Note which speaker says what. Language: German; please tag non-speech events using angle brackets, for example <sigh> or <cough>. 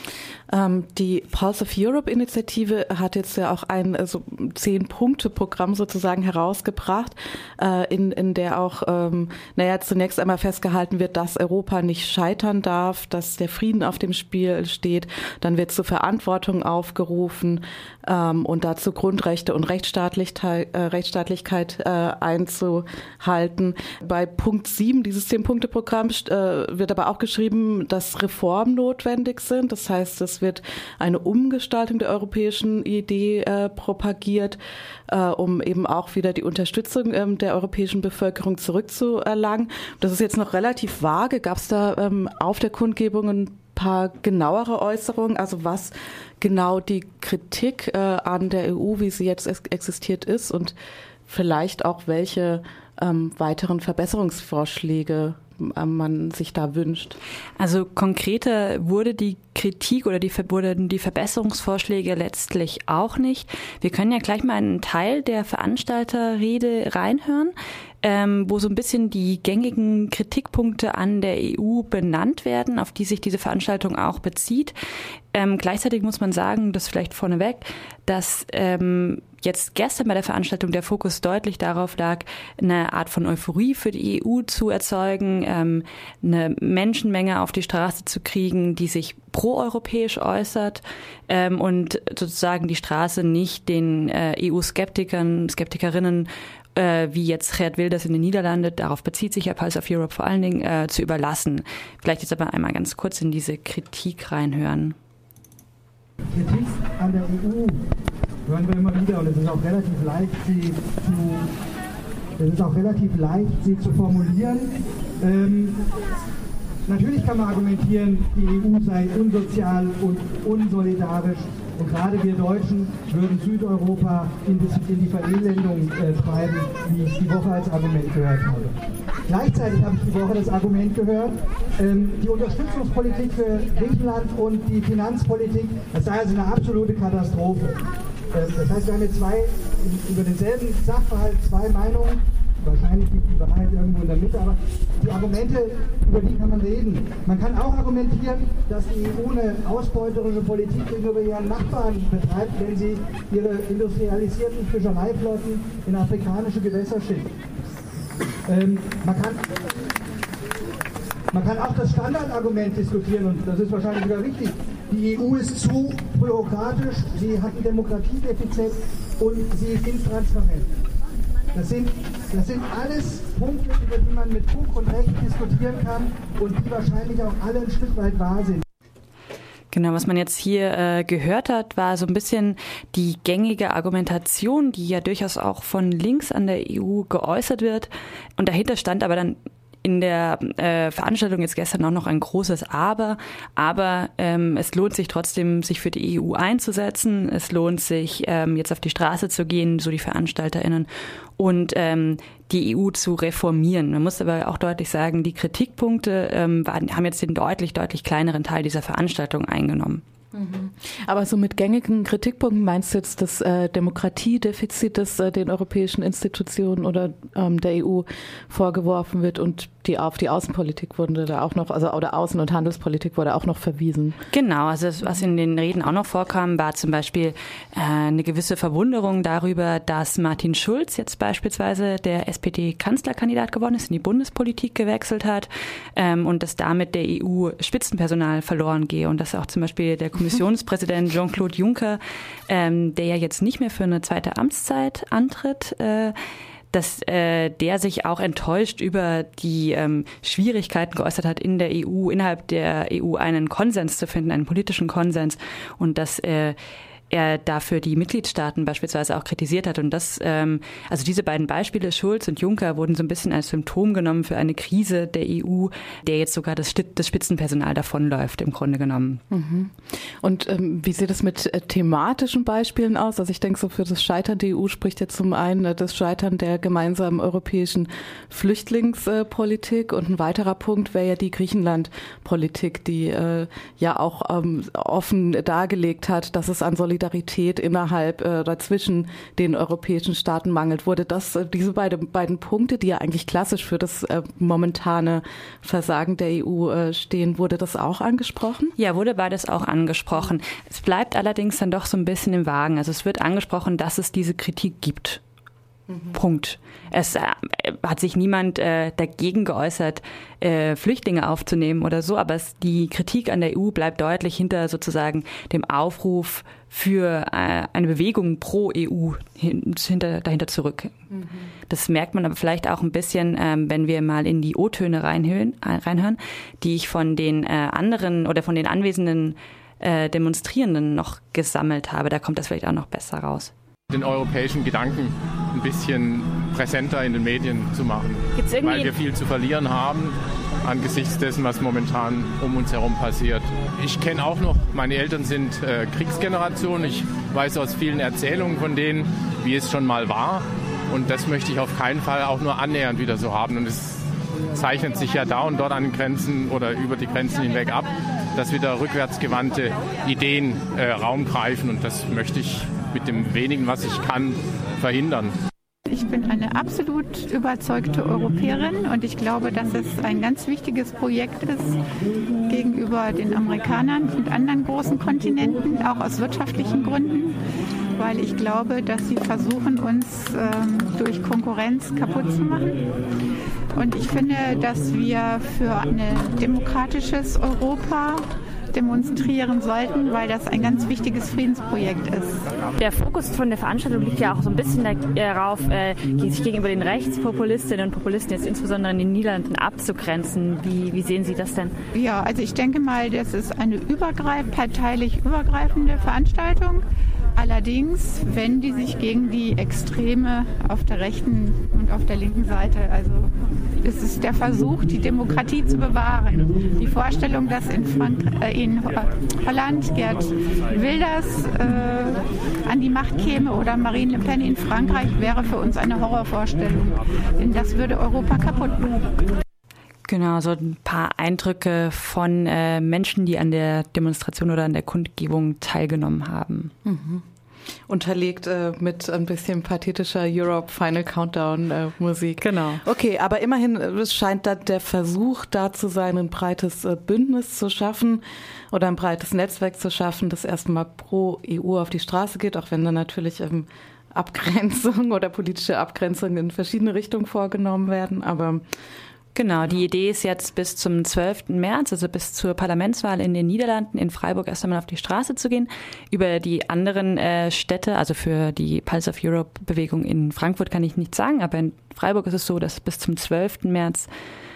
Speaker 1: Ähm, die Pulse of Europe Initiative hat jetzt ja auch ein also Zehn-Punkte-Programm sozusagen herausgebracht, äh, in, in der auch, ähm, naja, zunächst einmal festgehalten wird, dass Europa nicht scheitern darf, dass der Frieden auf dem Spiel steht. Dann wird zur Verantwortung aufgerufen ähm, und dazu Grundrechte und Rechtsstaatlichkeit, äh, äh, einzuhalten. Bei Punkt 7 dieses Zehn-Punkte-Programms wird aber auch geschrieben, dass Reformen notwendig sind. Das heißt, es wird eine Umgestaltung der europäischen Idee äh, propagiert, äh, um eben auch wieder die Unterstützung ähm, der europäischen Bevölkerung zurückzuerlangen. Das ist jetzt noch relativ vage. Gab es da ähm, auf der Kundgebung ein paar genauere Äußerungen, also was genau die Kritik äh, an der EU, wie sie jetzt existiert ist und vielleicht auch welche ähm, weiteren Verbesserungsvorschläge man sich da wünscht.
Speaker 2: Also konkreter wurde die Kritik oder die, wurden die Verbesserungsvorschläge letztlich auch nicht. Wir können ja gleich mal einen Teil der Veranstalterrede reinhören, ähm, wo so ein bisschen die gängigen Kritikpunkte an der EU benannt werden, auf die sich diese Veranstaltung auch bezieht. Ähm, gleichzeitig muss man sagen, das vielleicht vorneweg, dass ähm, jetzt gestern bei der Veranstaltung der Fokus deutlich darauf lag, eine Art von Euphorie für die EU zu erzeugen, ähm, eine Menschenmenge auf die Straße zu kriegen, die sich proeuropäisch äußert ähm, und sozusagen die Straße nicht den äh, EU-Skeptikern, Skeptikerinnen äh, wie jetzt Gerd Wilders in den Niederlanden, darauf bezieht sich ja Pulse of Europe vor allen Dingen, äh, zu überlassen. Vielleicht jetzt aber einmal ganz kurz in diese Kritik reinhören.
Speaker 3: Kritik an der EU hören wir immer wieder und es ist auch relativ leicht, sie zu, es ist auch relativ leicht, sie zu formulieren. Ähm, natürlich kann man argumentieren, die EU sei unsozial und unsolidarisch und gerade wir Deutschen würden Südeuropa in die, Verelendung äh, treiben, wie ich die Woche als Argument gehört habe. Gleichzeitig habe ich die Woche das Argument gehört, ähm, die Unterstützungspolitik für Griechenland und die Finanzpolitik, das sei also eine absolute Katastrophe. Ähm, das heißt, wir haben jetzt zwei, über denselben Sachverhalt zwei Meinungen Wahrscheinlich liegt die Wahrheit irgendwo in der Mitte, aber die Argumente, über die kann man reden. Man kann auch argumentieren, dass die EU eine ausbeuterische Politik gegenüber ihren Nachbarn betreibt, wenn sie ihre industrialisierten Fischereiflotten in afrikanische Gewässer schickt. Ähm, man kann Man kann auch das Standardargument diskutieren und das ist wahrscheinlich sogar richtig. Die EU ist zu bürokratisch, sie hat ein Demokratiedefizit und sie ist intransparent. Das sind, das sind alles Punkte, über die man mit Fug und Recht diskutieren kann und die wahrscheinlich auch alle ein Stück weit wahr sind.
Speaker 2: Genau, was man jetzt hier äh, gehört hat, war so ein bisschen die gängige Argumentation, die ja durchaus auch von links an der EU geäußert wird. Und dahinter stand aber dann in der äh, Veranstaltung jetzt gestern auch noch ein großes Aber. Aber ähm, es lohnt sich trotzdem, sich für die EU einzusetzen. Es lohnt sich, ähm, jetzt auf die Straße zu gehen, so die VeranstalterInnen, und ähm, die EU zu reformieren. Man muss aber auch deutlich sagen, die Kritikpunkte ähm, waren, haben jetzt den deutlich, deutlich kleineren Teil dieser Veranstaltung eingenommen.
Speaker 1: Mhm. Aber so mit gängigen Kritikpunkten meinst du jetzt das äh, Demokratiedefizit, das äh, den europäischen Institutionen oder ähm, der EU vorgeworfen wird und die auf die Außenpolitik wurde da auch noch, also oder Außen- und Handelspolitik wurde auch noch verwiesen.
Speaker 2: Genau, also was in den Reden auch noch vorkam, war zum Beispiel äh, eine gewisse Verwunderung darüber, dass Martin Schulz jetzt beispielsweise der SPD-Kanzlerkandidat geworden ist, in die Bundespolitik gewechselt hat ähm, und dass damit der EU Spitzenpersonal verloren gehe und dass auch zum Beispiel der Kommissionspräsident <laughs> Jean-Claude Juncker, ähm, der ja jetzt nicht mehr für eine zweite Amtszeit antritt, äh, dass äh, der sich auch enttäuscht über die ähm, Schwierigkeiten geäußert hat, in der EU, innerhalb der EU einen Konsens zu finden, einen politischen Konsens und dass äh, er dafür die Mitgliedstaaten beispielsweise auch kritisiert hat. Und das, ähm, also diese beiden Beispiele, Schulz und Juncker, wurden so ein bisschen als Symptom genommen für eine Krise der EU, der jetzt sogar das, das Spitzenpersonal davonläuft, im Grunde genommen.
Speaker 1: Mhm. Und ähm, wie sieht es mit äh, thematischen Beispielen aus? Also ich denke, so für das Scheitern der EU spricht jetzt zum einen äh, das Scheitern der gemeinsamen europäischen Flüchtlingspolitik und ein weiterer Punkt wäre ja die Griechenland-Politik, die äh, ja auch ähm, offen dargelegt hat, dass es an Solidarität innerhalb äh, oder zwischen den europäischen Staaten mangelt. Wurde das, äh, diese beide, beiden Punkte, die ja eigentlich klassisch für das äh, momentane Versagen der EU stehen, wurde das auch angesprochen?
Speaker 2: Ja, wurde beides auch angesprochen. Es bleibt allerdings dann doch so ein bisschen im Wagen. Also es wird angesprochen, dass es diese Kritik gibt. Mhm. Punkt. Es äh, hat sich niemand äh, dagegen geäußert, äh, Flüchtlinge aufzunehmen oder so, aber es, die Kritik an der EU bleibt deutlich hinter sozusagen dem Aufruf für äh, eine Bewegung pro EU hinter, dahinter zurück. Mhm. Das merkt man aber vielleicht auch ein bisschen, ähm, wenn wir mal in die O-Töne reinhören, äh, reinhören, die ich von den äh, anderen oder von den anwesenden äh, Demonstrierenden noch gesammelt habe. Da kommt das vielleicht auch noch besser raus
Speaker 4: den europäischen Gedanken ein bisschen präsenter in den Medien zu machen. Weil wir viel zu verlieren haben angesichts dessen, was momentan um uns herum passiert. Ich kenne auch noch, meine Eltern sind äh, Kriegsgeneration. Ich weiß aus vielen Erzählungen von denen, wie es schon mal war. Und das möchte ich auf keinen Fall auch nur annähernd wieder so haben. Und es zeichnet sich ja da und dort an den Grenzen oder über die Grenzen hinweg ab, dass wieder rückwärtsgewandte Ideen äh, Raum greifen. Und das möchte ich mit dem wenigen, was ich kann, verhindern.
Speaker 5: Ich bin eine absolut überzeugte Europäerin und ich glaube, dass es ein ganz wichtiges Projekt ist gegenüber den Amerikanern und anderen großen Kontinenten, auch aus wirtschaftlichen Gründen, weil ich glaube, dass sie versuchen, uns ähm, durch Konkurrenz kaputt zu machen. Und ich finde, dass wir für ein demokratisches Europa demonstrieren sollten, weil das ein ganz wichtiges Friedensprojekt ist.
Speaker 2: Der Fokus von der Veranstaltung liegt ja auch so ein bisschen darauf, äh, sich gegenüber den Rechtspopulistinnen und Populisten jetzt insbesondere in den Niederlanden abzugrenzen. Wie, wie sehen Sie das denn?
Speaker 5: Ja, also ich denke mal, das ist eine übergreif parteilich übergreifende Veranstaltung. Allerdings wenn die sich gegen die Extreme auf der rechten und auf der linken Seite, also es ist der Versuch, die Demokratie zu bewahren. Die Vorstellung, dass in, Frank äh, in Holland Gerd Wilders äh, an die Macht käme oder Marine Le Pen in Frankreich, wäre für uns eine Horrorvorstellung. Denn das würde Europa kaputt machen.
Speaker 2: Genau, so ein paar Eindrücke von äh, Menschen, die an der Demonstration oder an der Kundgebung teilgenommen haben.
Speaker 1: Mhm. Unterlegt äh, mit ein bisschen pathetischer Europe Final Countdown äh, Musik.
Speaker 2: Genau.
Speaker 1: Okay, aber immerhin äh, es scheint da der Versuch da zu sein, ein breites äh, Bündnis zu schaffen oder ein breites Netzwerk zu schaffen, das erstmal pro EU auf die Straße geht, auch wenn da natürlich ähm, Abgrenzung <laughs> oder politische Abgrenzung in verschiedene Richtungen vorgenommen werden. Aber
Speaker 2: Genau, die Idee ist jetzt bis zum 12. März, also bis zur Parlamentswahl in den Niederlanden, in Freiburg erst einmal auf die Straße zu gehen. Über die anderen äh, Städte, also für die Pulse of Europe Bewegung in Frankfurt kann ich nichts sagen, aber in Freiburg ist es so, dass bis zum 12. März